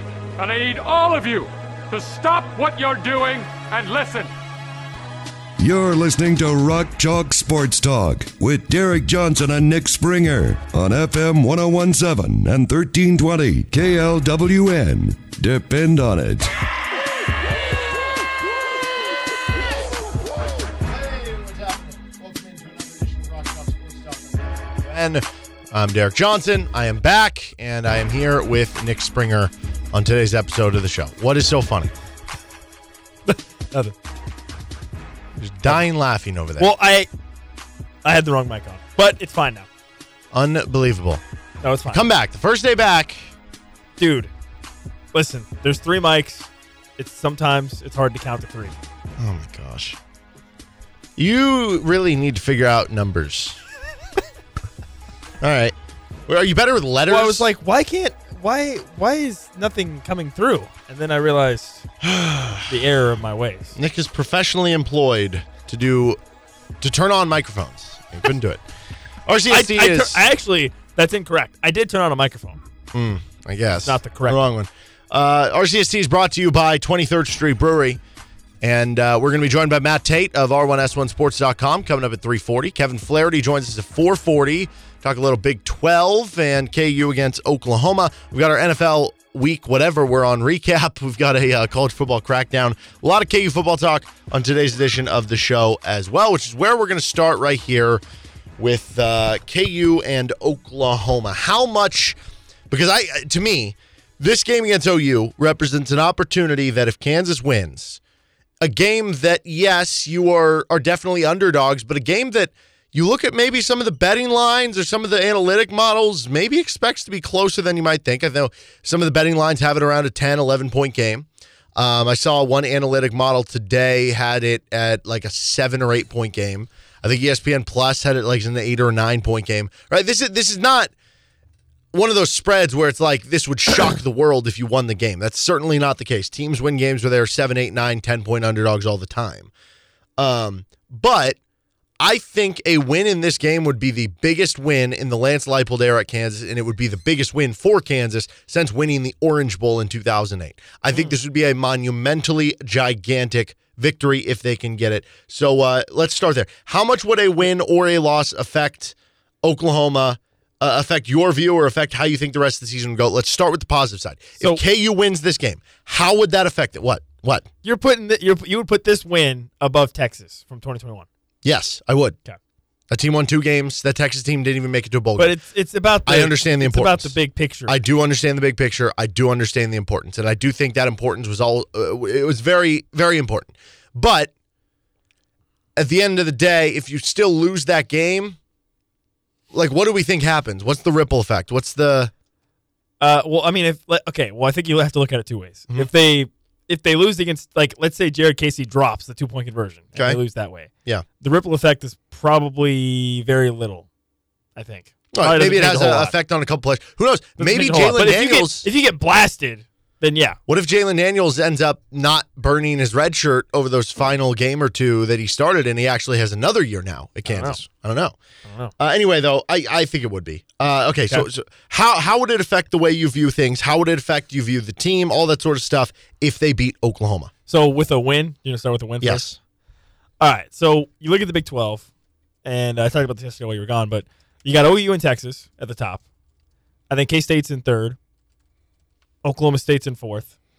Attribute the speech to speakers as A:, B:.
A: And I need all of you to stop what you're doing and listen.
B: You're listening to Rock Chalk Sports Talk with Derek Johnson and Nick Springer on FM 1017 and 1320 KLWN. Depend on it.
C: And I'm Derek Johnson. I am back, and I am here with Nick Springer on today's episode of the show. What is so funny? Dying laughing over there.
D: Well, I I had the wrong mic on, but it's fine now.
C: Unbelievable.
D: No, it's fine.
C: Come back. The first day back.
D: dude. Listen, there's three mics. It's sometimes it's hard to count to three.
C: Oh my gosh. You really need to figure out numbers. All right. Are you better with letters?
D: Well, I was like, why can't why why is nothing coming through? And then I realized the error of my ways.
C: Nick is professionally employed to do to turn on microphones. He couldn't do it.
D: I,
C: RCST
D: I,
C: is
D: tur- I actually that's incorrect. I did turn on a microphone.
C: I guess.
D: Not the correct
C: wrong one. Uh, RCST is brought to you by 23rd Street Brewery. And uh, we're going to be joined by Matt Tait of R1S1Sports.com coming up at 340. Kevin Flaherty joins us at 440. Talk a little Big 12 and KU against Oklahoma. We've got our NFL week, whatever. We're on recap. We've got a uh, college football crackdown. A lot of KU football talk on today's edition of the show as well, which is where we're going to start right here with uh, KU and Oklahoma. How much because I to me this game against OU represents an opportunity that if Kansas wins, a game that yes, you are are definitely underdogs, but a game that you look at maybe some of the betting lines or some of the analytic models maybe expects to be closer than you might think. I know some of the betting lines have it around a 10, 11 point game. Um, I saw one analytic model today had it at like a seven or eight point game. I think ESPN Plus had it like in the eight or nine point game. Right? This is this is not one of those spreads where it's like this would shock the world if you won the game. That's certainly not the case. Teams win games where they're seven, eight, nine, 10 point underdogs all the time. Um, but I think a win in this game would be the biggest win in the Lance Leipold era at Kansas, and it would be the biggest win for Kansas since winning the Orange Bowl in 2008. I think this would be a monumentally gigantic victory if they can get it. So uh, let's start there. How much would a win or a loss affect Oklahoma? Uh, affect your view or affect how you think the rest of the season will go? Let's start with the positive side.
D: So-
C: if KU wins this game, how would that affect it? What? What?
D: You're putting the, you're, you would put this win above Texas from 2021.
C: Yes, I would.
D: Okay.
C: A team won two games. That Texas team didn't even make it to a bowl
D: But
C: game.
D: it's it's about the,
C: I understand the
D: it's about the big picture.
C: I do understand the big picture. I do understand the importance, and I do think that importance was all. Uh, it was very, very important. But at the end of the day, if you still lose that game, like, what do we think happens? What's the ripple effect? What's the?
D: Uh, well, I mean, if okay, well, I think you have to look at it two ways.
C: Mm-hmm.
D: If they if they lose against, like, let's say Jared Casey drops the two point conversion, and
C: Okay.
D: they lose that way.
C: Yeah.
D: the ripple effect is probably very little. I think.
C: All right,
D: Probably
C: maybe it
D: doesn't
C: has
D: change a whole
C: an
D: lot.
C: effect on a couple players. Who knows?
D: Doesn't
C: Maybe
D: change a whole lot.
C: Jalon
D: But if you get-
C: Daniels.
D: if you get blasted, then yeah.
C: What if Jalon Daniels ends up not burning his red shirt over those final game or two that he started, and he actually has another year now at
D: don't know.
C: Kansas? I don't know.
D: I don't know.
C: Uh, anyway, though, I, I think it would be. Uh, okay, so, so how how would it affect the way you view things? How would it affect you view the team? All that sort of stuff if they beat Oklahoma.
D: So with a win, you're gonna start with a win. First?
C: Yes.
D: All right. So you look at the Big 12, and I talked about this yesterday while you were gone, but you got OU and Texas at the top. I think K State's in third. Oklahoma State's in fourth.